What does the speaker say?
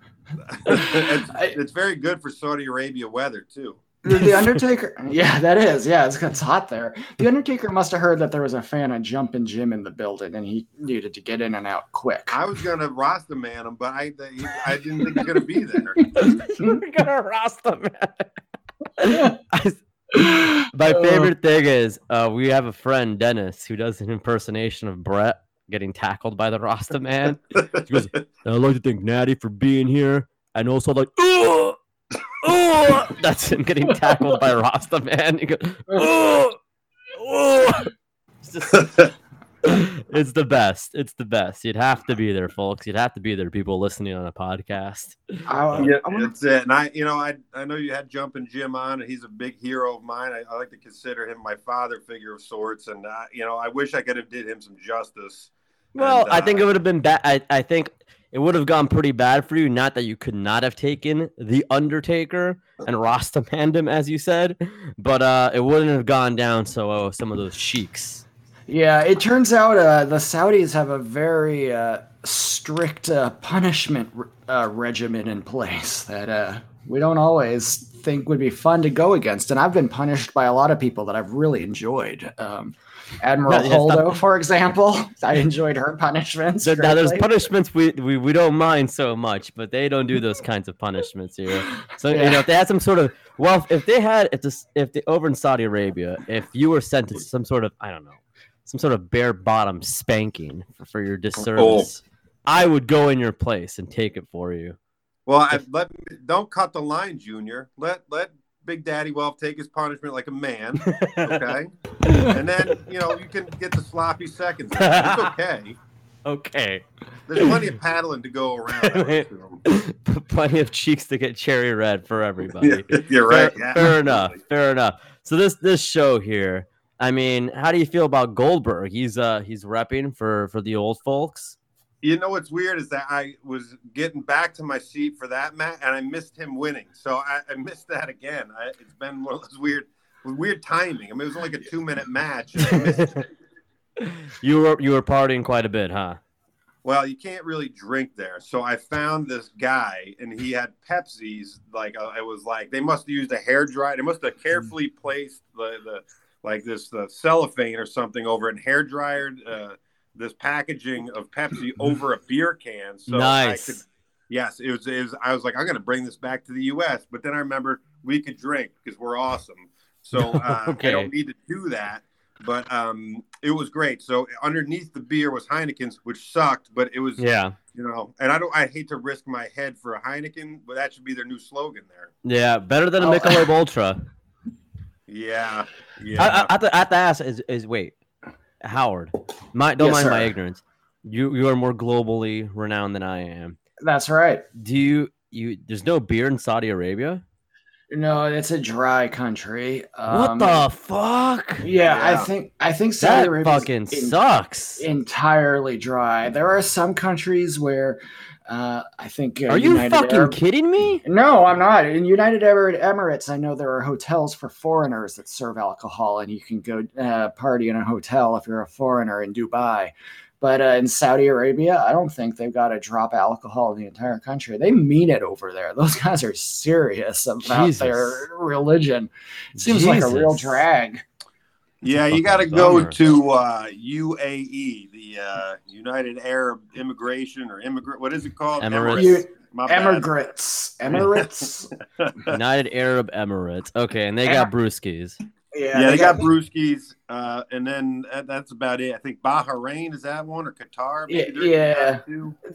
it's, I- it's very good for Saudi Arabia weather too. The Undertaker. Yeah, that is. Yeah, it's, it's hot there. The Undertaker must have heard that there was a fan of Jumpin' Jim in the building, and he needed to get in and out quick. I was gonna Rasta man him, but I I didn't think he was gonna be there. We're gonna roast them. My favorite thing is uh, we have a friend Dennis who does an impersonation of Brett getting tackled by the Rasta man. He goes, I'd like to thank Natty for being here, and also like, "Ugh! Ugh!" that's him getting tackled by Rasta man. He goes, "Ugh! Ugh!" It's just- it's the best. It's the best. You'd have to be there, folks. You'd have to be there, people listening on a podcast. I- yeah, I wanna- that's it. And I, you know, I I know you had Jumpin' Jim on, and he's a big hero of mine. I, I like to consider him my father figure of sorts, and I, you know, I wish I could have did him some justice. Well, And, I think uh, it would have been bad. I, I think it would have gone pretty bad for you. Not that you could not have taken the Undertaker and Rastamandum, as you said, but uh, it wouldn't have gone down so oh, some of those sheiks. Yeah, it turns out uh, the Saudis have a very uh, strict uh, punishment re- uh, regimen in place that uh, we don't always think would be fun to go against. And I've been punished by a lot of people that I've really enjoyed. Um, Admiral Yeah, yeah, stop. Holdo, for example, I enjoyed her punishments. So now there's greatly. punishments we, we, we don't mind so much, but they don't do those kinds of punishments here. So you Yeah. know if they had some sort of well, if they had if this if they over in Saudi Arabia, if you were sentenced to some sort of I don't know, some sort of bare bottom spanking for, for your disservice, I would go in your place and take it for you. Well, I, let don't cut the line, Junior. Let let Big Daddy Wolf take his punishment like a man, okay? and then you know you can get the sloppy seconds. It's okay. Okay. There's plenty of paddling to go around. Plenty of cheeks to get cherry red for everybody. You're right. Fair, Yeah, fair enough. Fair enough. So this this show here, I mean, how do you feel about Goldberg? He's uh he's repping for for the old folks. You know what's weird is that I was getting back to my seat for that match, and I missed him winning. So I, I missed that again. I, it's been one of those weird, weird timing. I mean, it was only like a two minute match. and I missed it. you were you were partying quite a bit, huh? well, you can't really drink there. So I found this guy, and he had Pepsis. Like uh, it was like they must have used a hair dryer. They must have carefully placed the the like this the cellophane or something over it and hair dried uh, this packaging of Pepsi over a beer can. So nice. I could Yes, it was, it was. I was like, I'm going to bring this back to the U.S., but then I remembered we could drink because we're awesome. So uh, I Okay. don't need to do that. But um, it was great. So underneath the beer was Heineken's, which sucked, but it was yeah. you know. And I don't. I hate to risk my head for a Heineken, but that should be their new slogan there. Yeah, better than a Oh. Michelob Ultra. Yeah, yeah. I, I, I, have to, I have to ask is, is wait, Howard, my, don't Yes, mind my sir. ignorance. You you are more globally renowned than I am. That's right. Do you you? There's no beer in Saudi Arabia. No, it's a dry country. Um, what the fuck? Yeah, Yeah. I think I think Saudi That Arabia's fucking in- sucks. entirely dry. There are some countries where uh, I think uh, Are you United fucking Arab- kidding me? No, I'm not. In United Arab Emirates, I know there are hotels for foreigners that serve alcohol, and you can go uh, party in a hotel if you're a foreigner in Dubai. But uh, in Saudi Arabia, I don't think they've got to drop alcohol in the entire country. They mean it over there. Those guys are serious about Jesus. their religion. It seems like a real Jesus. drag. yeah, fucking you got to go bummer. to uh, UAE, the uh, United Arab Immigration or immigrant. What is it called? Emirates. You, My bad. emigrants, Emirates. United Arab Emirates. Okay, and they got brewskis. Yeah, they, got, brewskis, uh, and then uh, that's about it. I think Bahrain is that one or Qatar. Yeah, they're- yeah. too.